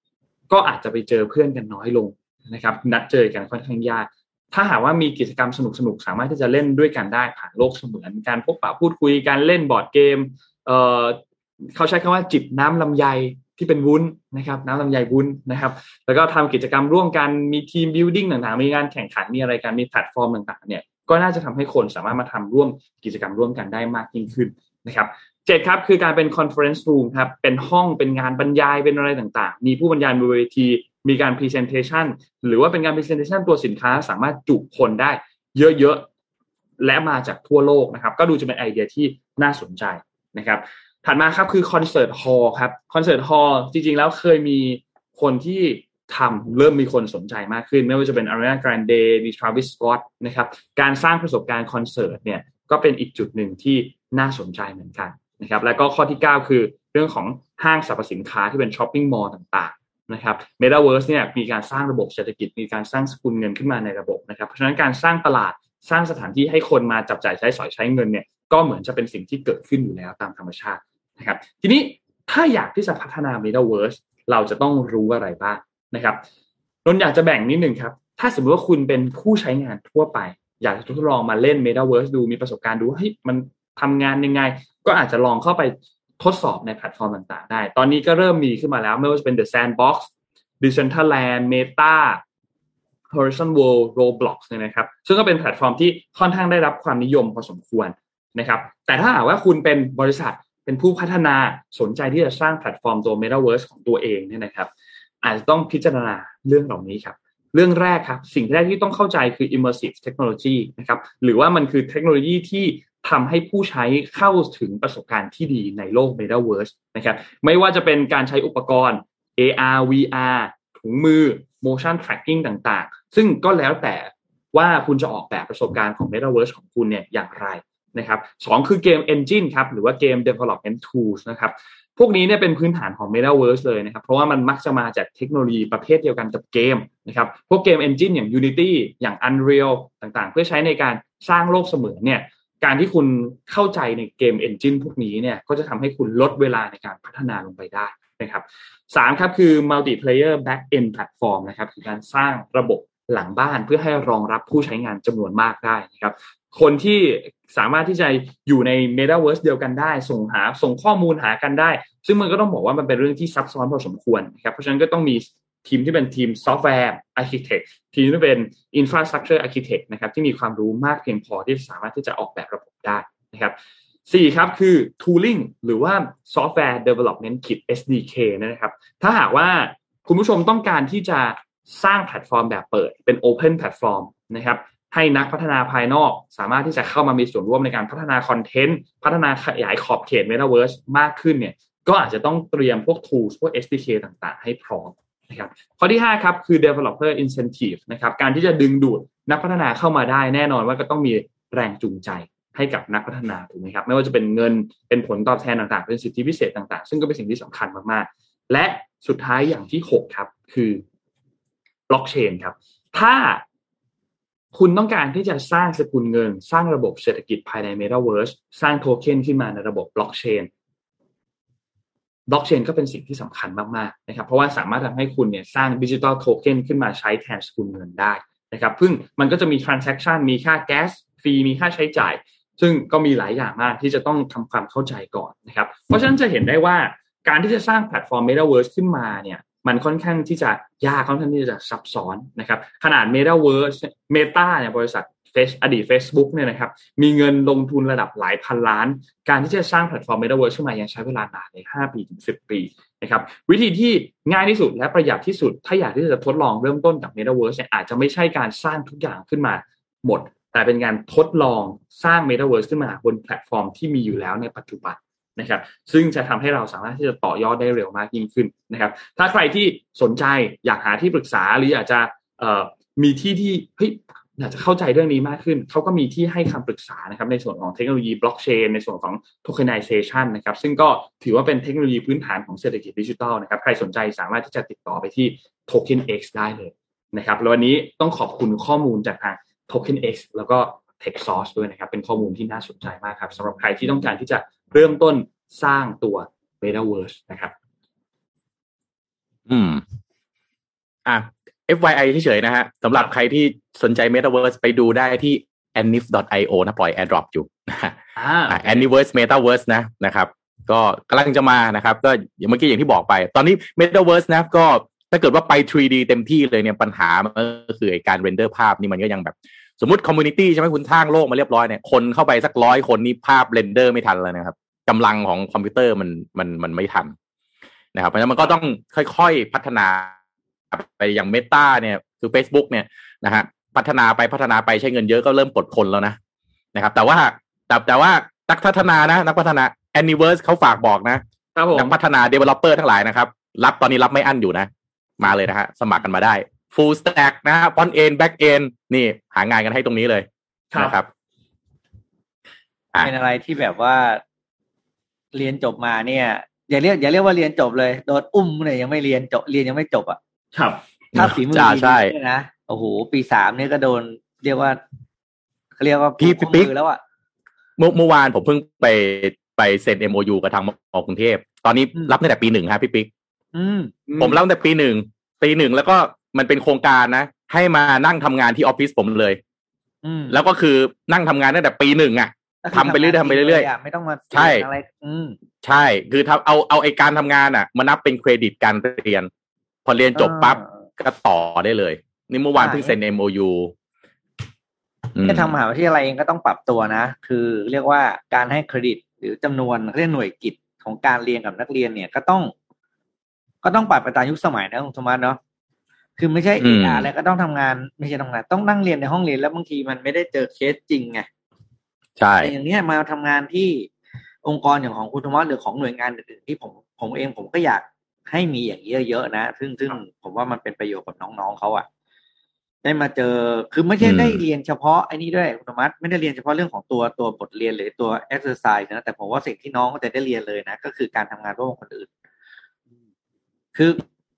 ก็อาจจะไปเจอเพื่อนกันน้อยลงนะครับ นัดเจอกันค่อนข้างยาก ถ้าหากว่ามีกิจกรรมสนุกสนุกสามารถที่จะเล่นด้วยกันได้ผ่านโลกเสมือน การพบปะพูดคุยการเล่นบอร์ดเกมเอ่อเขาใช้คำว่าจิบน้ำลำไยที่เป็นวุ้นนะครับ น้ำลำไยวุ้นนะครับ แล้วก็ทำกิจกรรมร่วมกันมีทีมบิวดิ้งต่างๆ มีงานแข่งขันมีอะไรกันมีแพลตฟอร์มต่างๆเนี่ยก็น่าจะทำให้คนสามารถมาทำร่วมกิจกรรมร่วมกันได้มากยิ่งขึ้นนะครับ เจ็ดครับคือการเป็น conference room ครับเป็นห้องเป็นงานบรรยายเป็นอะไรต่างๆ มีผู้บรรยายบนเวทีมีการ presentation หรือว่าเป็นการ presentation ตัวสินค้าสามารถจุคนได้เยอะๆ และมาจากทั่วโลกนะครับ ก็ดูจะเป็นไอเดียที่น่าสนใจนะครับ ถัดมาครับคือคอนเสิร์ตฮอลล์ครับคอนเสิร์ตฮอลล์จริงๆ แล้วเคยมีคนที่ทำเริ่มมีคนสนใจมากขึ้น ไม่ว่าจะเป็น Ariana Grande มี Travis Scott นะครับ การสร้างประสบการณ์คอนเสิร์ตเนี่ยก็เป็นอีกจุดหนึ่งที่น่าสนใจเหมือนกัน นะครับแล้วก็ข้อที่ 9 คือเรื่องของห้างสรรพสินค้าที่เป็นช้อปปิ้งมอลล์ต่างๆนะครับเมตาเวิร์สเนี่ยมีการสร้างระบบเศรษฐกิจมีการสร้างสกุลเงินขึ้นมาในระบบนะครับเพราะฉะนั้นการสร้างตลาดสร้างสถานที่ให้คนมาจับจ่ายใช้สอยใช้เงินเนี่ยก็เหมือนจะเป็นสิ่งที่เกิดขึ้นอยู่แล้วตามธรรมชาตินะครับทีนี้ถ้าอยากที่จะพัฒนา Metaverse เราจะต้องรู้อะไรบ้างนะครับนนอยากจะแบ่งนิดหนึ่งครับ ถ้าสมมติว่าคุณเป็นผู้ใช้งานทั่วไป อยากจะทดลองมาเล่น Metaverse ดูมีประสบการณ์ดูว่าเฮ้ยมัน ทำงานยังไง ก็อาจจะลองเข้าไปทดสอบในแพลตฟอร์มต่างๆ ได้ ตอนนี้ก็เริ่มมีขึ้นมาแล้ว ไม่ว่าจะเป็น The Sandbox Decentraland Meta Horizon World Roblox เนี่ยนะครับ ซึ่งก็เป็นแพลตฟอร์มที่ค่อนข้างได้รับความนิยมพอสมควรนะครับ แต่ถ้าหากว่าคุณเป็นบริษัทเป็นผู้พัฒนาสนใจที่จะสร้างแพลตฟอร์มตัว Metaverse ของตัวเองเนี่ยนะครับ อาจจะต้องพิจารณาเรื่องเหล่านี้ครับเรื่องแรกครับ สิ่งแรกที่ต้องเข้าใจคือ immersive technology นะครับ หรือว่ามันคือเทคโนโลยีที่ ทำให้ผู้ใช้เข้าถึงประสบการณ์ที่ดีในโลก Metaverse นะครับไม่ว่าจะเป็นการใช้อุปกรณ์ AR VR ถุงมือ motion tracking ต่างๆ ซึ่งก็แล้วแต่ว่าคุณจะออกแบบประสบการณ์ของ Metaverse ของคุณเนี่ยอย่างไรนะครับสองคือเกม Engine ครับหรือว่าเกม Development Tools นะครับพวกนี้เนี่ยเป็นพื้นฐานของ Metaverse เลยนะครับ เพราะว่ามันมักจะมาจากเทคโนโลยีประเภทเดียวกันกับเกมนะครับพวกเกม Engine อย่าง Unity อย่าง Unreal ต่างๆ เพื่อใช้ในการสร้างโลกเสมือนเนี่ย การที่คุณเข้าใจในเกมเอนจินพวกนี้เนี่ยก็จะทำให้คุณลดเวลาในการพัฒนาลงไปได้นะครับสามครับคือ multiplayer back end platform นะครับคือการสร้างระบบหลังบ้านเพื่อให้รองรับผู้ใช้งานจำนวนมากได้นะครับคนที่สามารถที่จะอยู่ใน Metaverse เดียวกันได้ ส่งหาส่งข้อมูลหากันได้ ซึ่งมันก็ต้องบอกว่ามันเป็นเรื่องที่ซับซ้อนพอสมควรนะครับเพราะฉะนั้นก็ต้องมี ทีมที่เป็นทีมซอฟต์แวร์อาร์เคเต็กทีมที่เป็นอินฟราสตรักเจอร์อาร์เคเต็กนะครับที่มีความรู้มากเพียงพอที่สามารถที่จะออกแบบระบบได้นะครับสี่ครับคือ tooling หรือว่า software development kit SDK นะครับ ถ้าหากว่าคุณผู้ชมต้องการที่จะสร้างแพลตฟอร์มแบบเปิดเป็น open platform นะครับ ให้นักพัฒนาภายนอกสามารถที่จะเข้ามามีส่วนร่วมในการพัฒนาคอนเทนต์ พัฒนาขยายขอบเขต Metaverse มากขึ้นเนี่ย ก็อาจจะต้องเตรียมพวก tools พวก SDK ต่างๆ ให้พร้อม นะครับข้อที่5ครับคือ developer incentive นะครับการที่จะดึงดูดนักพัฒนาเข้ามาได้แน่นอนว่าก็ต้องมีแรงจูงใจให้กับนักพัฒนาถูกไหมครับไม่ว่าจะเป็นเงินเป็นผลตอบแทนต่างๆ เป็นสิทธิพิเศษต่างๆ ซึ่งก็เป็นสิ่งที่สำคัญมากๆ และสุดท้ายอย่างที่ 6 ครับ คือบล็อกเชนครับ ถ้าคุณต้องการที่จะสร้างสกุลเงิน สร้างระบบเศรษฐกิจภายใน Metaverse สร้างโทเค็นขึ้นมาในระบบบล็อกเชน บล็อกเชนก็เป็นสิ่งที่สำคัญมากๆนะครับเพราะว่าสามารถทำให้คุณเนี่ยสร้างดิจิทัลโทเค็นขึ้นมาใช้แทนสกุลเงินได้นะครับพึ่งมันก็จะมีทราน s ั c t ชันมีค่าแก๊สฟรีมีค่าใช้จ่าย ซึ่งก็มีหลายอย่างมากที่จะต้องทำความเข้าใจก่อนนะครับเพราะฉะนั้นจะเห็นได้ว่าการที่จะสร้างแพลตฟอร์ม Metaverse ขึ้นมาเนี่ยมันค่อนข้างที่จะยากค่อนข้างที่จะซับซ้อนนะครับขนาด Metaverse Meta เนี่ยบริษัท อดีต Facebook เนี่ยนะครับมีเงินลงทุนระดับหลายพันล้าน การที่จะสร้างแพลตฟอร์ม Metaverse ขึ้นมายังใช้เวลานานเลย5ปีถึง 10 ปีนะครับวิธีที่ง่ายที่สุดและประหยัดที่สุด ถ้าอยากที่จะทดลองเริ่มต้นกับ Metaverse เนี่ยอาจจะไม่ใช่การสร้างทุกอย่างขึ้นมาหมด แต่เป็นการทดลองสร้าง Metaverse ขึ้นมาบนแพลตฟอร์มที่มีอยู่แล้วในปัจจุบันนะครับซึ่งจะทำให้เราสามารถที่จะต่อยอดได้เร็วมากยิ่งขึ้นนะครับ ถ้าใครที่สนใจอยากหาที่ปรึกษาหรืออยากจะมีที่ที่เฮ้ย อยากจะเข้าใจเรื่องนี้มากขึ้น เขาก็มีที่ให้คำปรึกษานะครับในส่วนของเทคโนโลยีบล็อกเชนในส่วนของโทเคนไนเซชันนะครับซึ่งก็ถือว่าเป็นเทคโนโลยีพื้นฐานของเศรษฐกิจดิจิทัลนะครับใครสนใจสามารถที่จะติดต่อไปที่ Token X ได้เลยนะครับแล้ววันนี้ต้องขอบคุณข้อมูลจากทาง Token X แล้วก็ Tech Source ด้วยนะครับ เป็นข้อมูลที่น่าสนใจมากครับสำหรับใครที่ต้องการที่จะเริ่มต้นสร้างตัว Metaverse นะครับ อืม อะ FYI เฉยๆนะฮะสำหรับใครที่สนใจ Metaverse ไปดูได้ที่ anif.io นะปล่อย airdrop อยู่อ่า Aniverse Metaverse นะนะครับ ก็กำลังจะมานะครับ ก็เมื่อกี้อย่างที่บอกไป ตอนนี้ Metaverse นะก็ถ้าเกิดว่าไป 3D เต็มที่เลยเนี่ยปัญหาก็คือการเรนเดอร์ภาพนี่มันก็ยังแบบ สมมติคอมมูนิตี้ใช่ไหมคุณสร้างโลกมาเรียบร้อยเนี่ยคนเข้าไปสักร้อยคนนี่ภาพเรนเดอร์ไม่ทันเลยนะครับกำลังของคอมพิวเตอร์มันมันมันไม่ทันนะครับเพราะฉะนั้นมันก็ต้องค่อยๆพัฒนา ไปอย่างเมตาเนี่ยคือ Facebook เนี่ยนะฮะพัฒนาไปพัฒนาไปใช้เงินเยอะก็เริ่มปลดคนแล้วนะนะครับ แต่ว่าแต่แต่ว่านักพัฒนานะ นักพัฒนา Anyverse เขาฝากบอกนะนักพัฒนา Developer ทั้งหลายนะครับ รับตอนนี้รับไม่อั้นอยู่นะ มาเลยนะฮะสมัครกันมาได้ Full Stack นะฮะ Front End Back End นี่หางานกันให้ตรงนี้เลยนะครับเป็นอะไรที่แบบว่าเรียนจบมาเนี่ย อย่าเรียกอย่าเรียกว่าเรียนจบเลยโดนอุ้มเนี่ยยังไม่เรียนจบเรียนยังไม่จบอะ ครับถ้าฝีมือดีเนี่ยนะโอ้โหปีสามเนี่ยก็โดนเรียกว่าเขาเรียกว่าพี่ปิ๊กแล้วอะเมื่อเมื่อวานผมเพิ่งไปไปเซ็นเอ็มโอยูกับทางมอกรุงเทพ ตอนนี้รับตั้งแต่ปีหนึ่งครับพี่ปิ๊กผมรับตั้งแต่ปีหนึ่งปีหนึ่งแล้วก็มันเป็นโครงการนะ ให้มานั่งทำงานที่ออฟฟิศผมเลยแล้วก็คือนั่งทำงานตั้งแต่ปีหนึ่งอะทำไปเรื่อยๆทำไปเรื่อยๆไม่ต้องมาใช่อะไรใช่ คือทำเอาเอาไอการทำงานอะ มานับเป็นเครดิตการเรียน พอเรียนจบปั๊บก็ต่อได้เลย นี่เมื่อวานเพิ่งเซ็น MOU ที่ทำมหาวิทยาลัยเองก็ต้องปรับตัวนะ คือเรียกว่าการให้เครดิต หรือจำนวนเรียกหน่วยกิจของการเรียนกับนักเรียนเนี่ยก็ต้อง ก็ต้องปรับไปตามยุคสมัยนะคุณธรรมะเนาะคือไม่ใช่เออะไรก็ต้องทำงาน ไม่ใช่ทำงาน ต้องนั่งเรียนในห้องเรียนแล้วบางทีมันไม่ได้เจอเคสจริงไงใช่อย่างนี้มาทำงานที่องค์กรอย่างของคุณธรรมะหรือของหน่วยงานอื่นๆที่ผมผมเองผมก็อยาก ให้มีอย่างนี้เยอะๆนะ ซึ่งซึ่งผมว่ามันเป็นประโยชน์กับน้องๆเขาอะได้มาเจอ คือไม่ใช่ได้เรียนเฉพาะไอ้นี้ด้วยคุณธรรมะไม่ได้เรียนเฉพาะเรื่องของตัวตัวบทเรียนหรือตัวเอ็กซ์ไซส์นะ แต่ผมว่าสิ่งที่น้องก็จะได้เรียนเลยนะ ก็คือการทำงานร่วมกับคนอื่น คือ